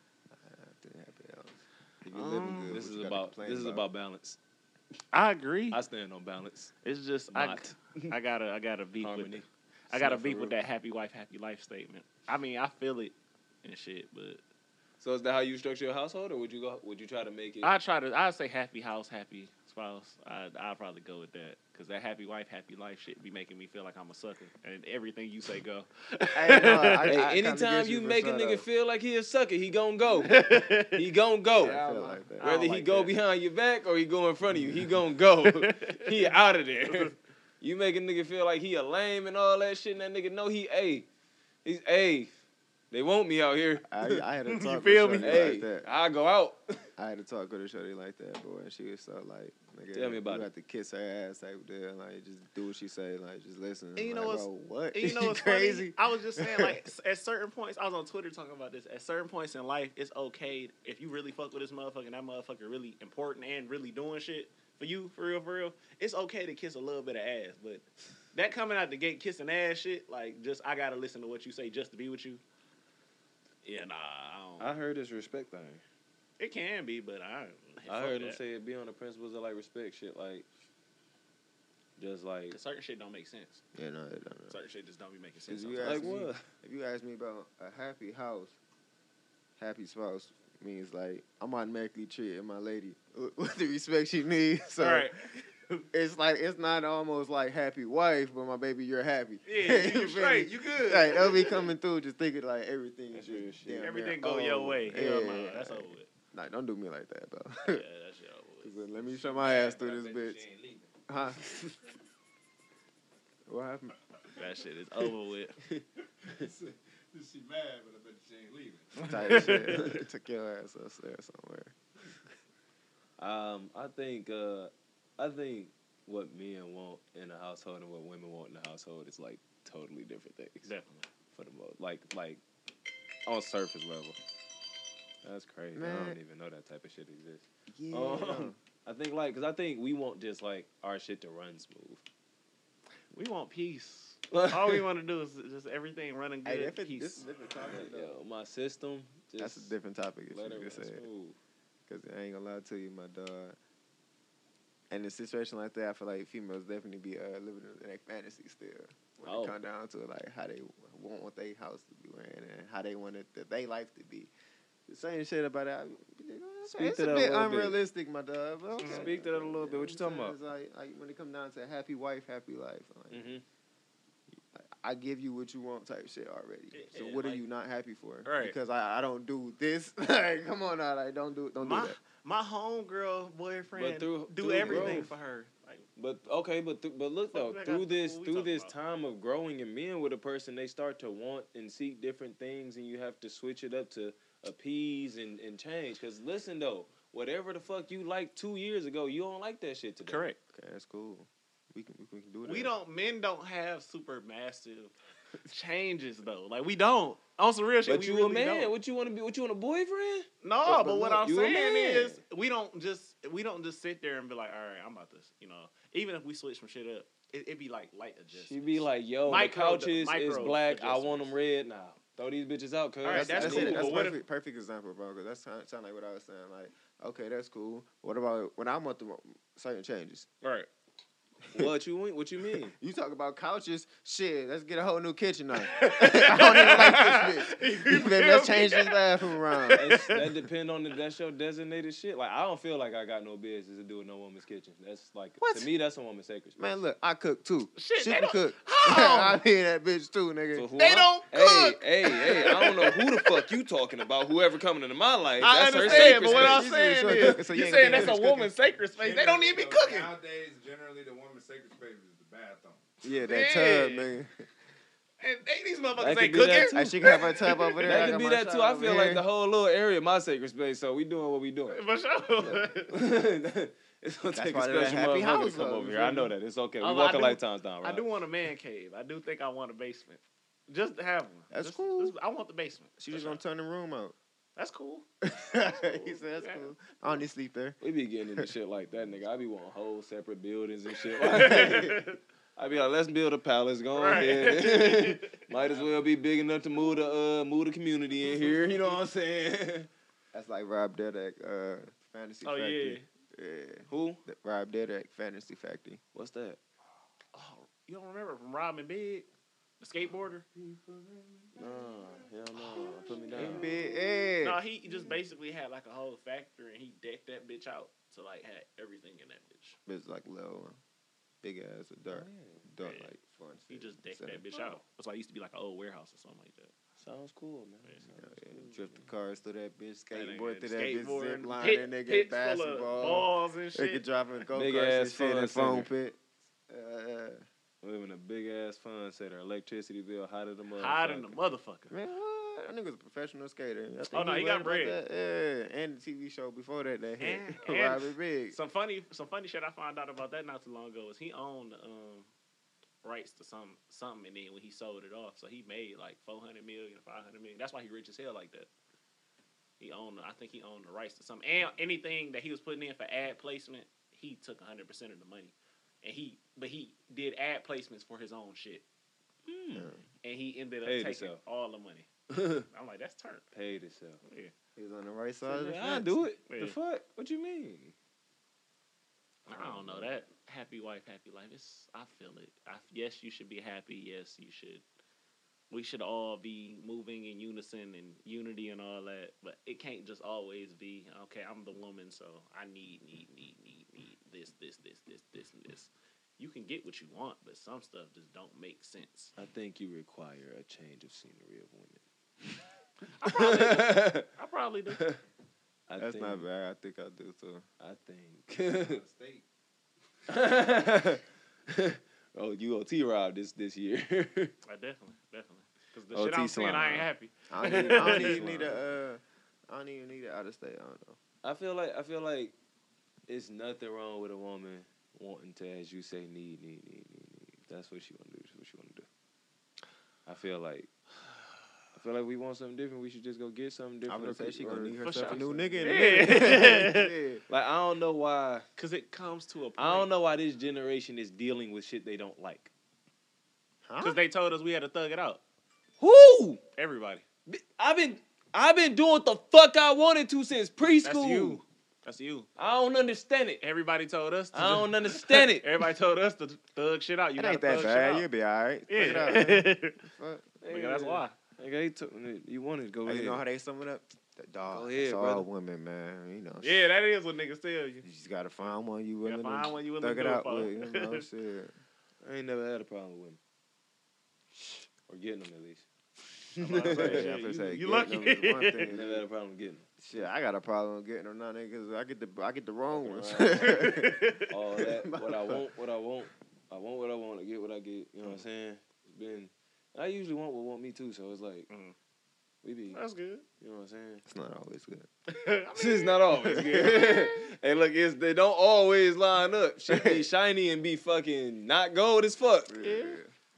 Happy house. If you living Um, good, This what is you gotta about complain this is about balance. I agree. I stand on balance. it's just I, Not I gotta I gotta beef with harmony. it. I got Yeah, a for beef with real. that happy wife, happy life statement. I mean, I feel it and shit, but So is that how you structure your household, or would you go? Would you try to make it? I try to. I say happy house, happy spouse. I I probably go with that because that happy wife, happy life shit be making me feel like I'm a sucker, and everything you say go. Hey, no, I- Hey, kinda anytime get you for make a sure, nigga though. feel like he a sucker, he gon' go. he gon' I go. feel I- like that. I- Whether he like go that. behind your back or he go in front of you, he gon' go. he out of there. You make a nigga feel like he a lame and all that shit, and that nigga know he a. He's a. They want me out here. I, I had a You talk feel with me? Shorty hey, like that. I go out. I had to talk with a shorty like that, boy, and she was so like, nigga, Tell me about you it. have to kiss her ass type deal, like just do what she say, like just listen. you I'm know like, what's- bro, what? And you know what's crazy? crazy? I was just saying, like, s- at certain points, I was on Twitter talking about this. At certain points in life, it's okay if you really fuck with this motherfucker and that motherfucker really important and really doing shit for you, for real, for real. It's okay to kiss a little bit of ass, but that coming out the gate kissing ass shit, like, just I gotta listen to what you say just to be with you. Yeah, nah, I don't. heard this respect thing. it can be, but I. I fuck heard him that. say it be on the principles of like respect shit, like just like 'Cause certain shit don't make sense. yeah, no, it don't. Certain shit just don't be making sense. Cause you sometimes. ask like me, what? if you ask me about a happy house, happy spouse means like I'm automatically treating my lady with- with the respect she needs. So All right. it's like it's not almost like happy wife, but my baby, you're happy. Yeah, You you, feel you me? straight. You good. Like they'll be coming through just thinking like everything That's is real just shit. damn near Everything go your over. way. Oh, Yeah, Hell no, that's over like, with. Like, don't do me like that, bro. Yeah, that shit over 'Cause with. then let me show my ass through this bitch. Huh? what happened? That shit is over with. she mad, but I bet she ain't leaving. Type shit. Took your ass upstairs somewhere. Um, I think uh, I think what men want in a household and what women want in a household is like totally different things Definitely. for the most, like like on surface level. That's crazy. I Man. don't even know that type of shit exists. Yeah. Um, I think like because I think we want just like our shit to run smooth. We want peace. All we want to do is just everything running good. Hey, if it, peace. this is a different topic, Like, though. yo, my system. Just That's a different topic. If Let you it could say run it. smooth. Cause I ain't gonna lie to you, my dog. In a situation like that, I feel like females definitely be uh, living in their fantasy still. When Oh. it come down to like how they want what their house to be wearing and how they want it that they life to be. The same shit about that. Speak it's to a that a bit little bit. unrealistic, my dog. But okay. Speak to that a little bit. What you talking It's like, like when it come down to happy wife, happy life. Like, Mhm. I give you what you want type shit already. Yeah, So yeah, what are like- you not happy for? Right. Because I, I don't do this. like come on now, like don't do don't my do that. my homegirl boyfriend But through- do through everything growth. for her. Like But okay, but th- but look Fuck though, that got through to do this what we through talking this about. time of growing and being with a person, they start to want and seek different things, and you have to switch it up to appease and and change. Cause listen though, whatever the fuck you liked two years ago, you don't like that shit today. correct. Okay, that's cool. We can we can, we can do that. We don't. Men don't have super massive changes though. Like we don't. On some real shit, But we you really a man? don't. What you want to be? What you want a boyfriend? No, But- but, but what look, I'm you a saying man. is we don't just we don't just sit there and be like, all right, I'm about to, you know. Even if we switch some shit up, it'd be like light adjustments. She be like, yo, Micro- the couches is micro black. I want them adjustments. red now. Throw these bitches out, cause All right, that's that's cool, it. That's but what if- perfect, perfect example, bro. Cause that's sound, sound like what I was saying. Like, okay, that's cool. What about when I want the certain changes? right. what you mean? What you mean? You talk about couches, shit. Let's get a whole new kitchen on. I don't even like this bitch. You feel me? Let's change this bathroom around. It's- that depend on the, that's your designated shit. Like I don't feel like I got no business to do in no woman's kitchen. That's like What? to me, that's a woman's sacred space. Man, look, I cook too. Shit, she they can don't- cook. How? I hear that bitch too, nigga. So who They I- don't cook. Hey, hey, hey! I don't know who the fuck you talking about. Whoever coming into my life, I that's her understand, sacred but what I'm space. She's saying really short cooking, is, so you you're ain't saying getting that's a much cooking. woman's sacred space. They don't even be Generally, cooking. Nowadays, generally, the woman's sacred space is the bathroom. yeah, that Yeah. tub, nigga. And they, these That motherfuckers could ain't be that cooking. Hey, she can have her tub over there. I That got could be my that tub too. I over feel here. like the whole little area my sacred space. So we doing what we doing. For sure. it's gonna That's take a why they're special happy motherfucker to house, come though, over you here. I feel know me? that. It's okay. We Although I walking do- lifetimes down, I right? do want a man cave. I do think I want a basement. Just to have one. That's Just- cool. just- I want the basement. She For just sure. gonna turn the room out. That's cool. he said that's Yeah. cool. I don't need to sleep there. We be getting into shit like that, nigga. I be wanting whole separate buildings and shit. right. I be like, let's build a palace. Go on ahead. Might as well be big enough to move the uh, move the community in here. You know what I'm saying? That's like Rob Dedeck, uh, Fantasy oh yeah. Factory. Yeah. Who? That Rob Dedeck, Fantasy Factory. What's that? Oh, you don't remember from Robin Big? The skateboarder? Nah, hell no. Put me down. NBA. No, he just basically had like a whole factory and he decked that bitch out to like had everything in that bitch. It's like little, big ass, dark, dark Oh, Yeah. like fun. He shit. just decked So, that bitch out. That's why it used to be like an old warehouse or something like that. Sounds cool, man. Yeah, yeah, Sounds yeah. cool, Drift the man. cars through that bitch, nigga skateboard through that bitch, skateboard, zip line, pit- and they get pits full of basketball. balls and They could shit. drive in go Big karts and ass shit fun in foam center. pit. Uh, We live in a big ass fun center. Electricity bill hotter than motherfucker. Hide in the motherfucker. Man, what? That nigga's a professional skater. I think Oh, no, he got rapped bread. about that. Yeah, and the TV show before that that hit And- and- Robbie Big. Some funny, some funny shit I found out about that not too long ago is he owned um, rights to some something, and then when he sold it off, so he made like 400 million, 500 million. That's why he rich as hell like that. He owned, I think he owned the rights to some and anything that he was putting in for ad placement, he took 100 percent of the money, and he but he did ad placements for his own shit, and he ended up Paid taking himself. all the money. Mm. I'm like, that's turnt. Paid itself. Yeah. He was on the right side. of the I fence. do it. Yeah. The fuck? What you mean? I don't know that happy wife, happy life. It's I feel it. I, yes, you should be happy. Yes, you should. We should all be moving in unison and unity and all that. But it can't just always be okay. I'm the woman, so I need, need, need, need, need this, this, this, this, this, and this. You can get what you want, but some stuff just don't make sense. I think you require a change of scenery of women. I probably, do. I probably do. I That's think, not bad. I think I do too. I think. State. oh, you OT robbed this this year. I definitely, definitely. Because the OT shit I'm seeing, I slime. ain't happy. I don't even, I don't This even need one. a. Uh, I don't even need a out of state. I don't know. I feel like I feel like it's nothing wrong with a woman wanting to, as you say, need, need, need, need, need. If That's what she want to do. That's what she want to do. I feel like I feel like we want something different. We should just go get something I'm different. gonna or say cook- she gonna or- need for herself a sure. new nigga. In Yeah. a minute. yeah. Like I don't know why. Because it comes to a point. I don't know why this generation is dealing with shit they don't like. Because they told us we had to thug it out. Who? Everybody. B- I've been I've been doing what the fuck I wanted to since preschool. That's you. That's you. I don't understand it. Everybody told us. To I don't understand it. Everybody told us to thug shit out. You It gotta ain't that thug bad. You'll shit be all right. Fuck it out. up, man. Yeah. Fuck. Nigga, that's why. Like, they took- you wanted to go Hey, ahead. you know how they sum it up? The dog. Go Go ahead, it's brother. all women, man. You know. Yeah, that is what niggas tell you. You just gotta find one you gotta willing find to one you willing thug to it do it out for. with. You know, shit. I ain't never had a problem with women. Or getting them at least. I'm about to say, Yeah, I'm shit, finna say, you, you getting lucky. them is one I thing. never had a problem getting them. Shit, I got a problem getting them now, nigga. 'cause I get the I get the wrong ones. All that, what I want, what I want. I want what I want. I get what I get. You know what I'm saying? It's been. I usually want what want me too. So it's like Mm. Mhm. we be. That's good. You know what I'm saying? it's not always good. I mean, It's not always good. hey, look, it's they don't always line up. Shit be shiny and be fucking not gold as fuck.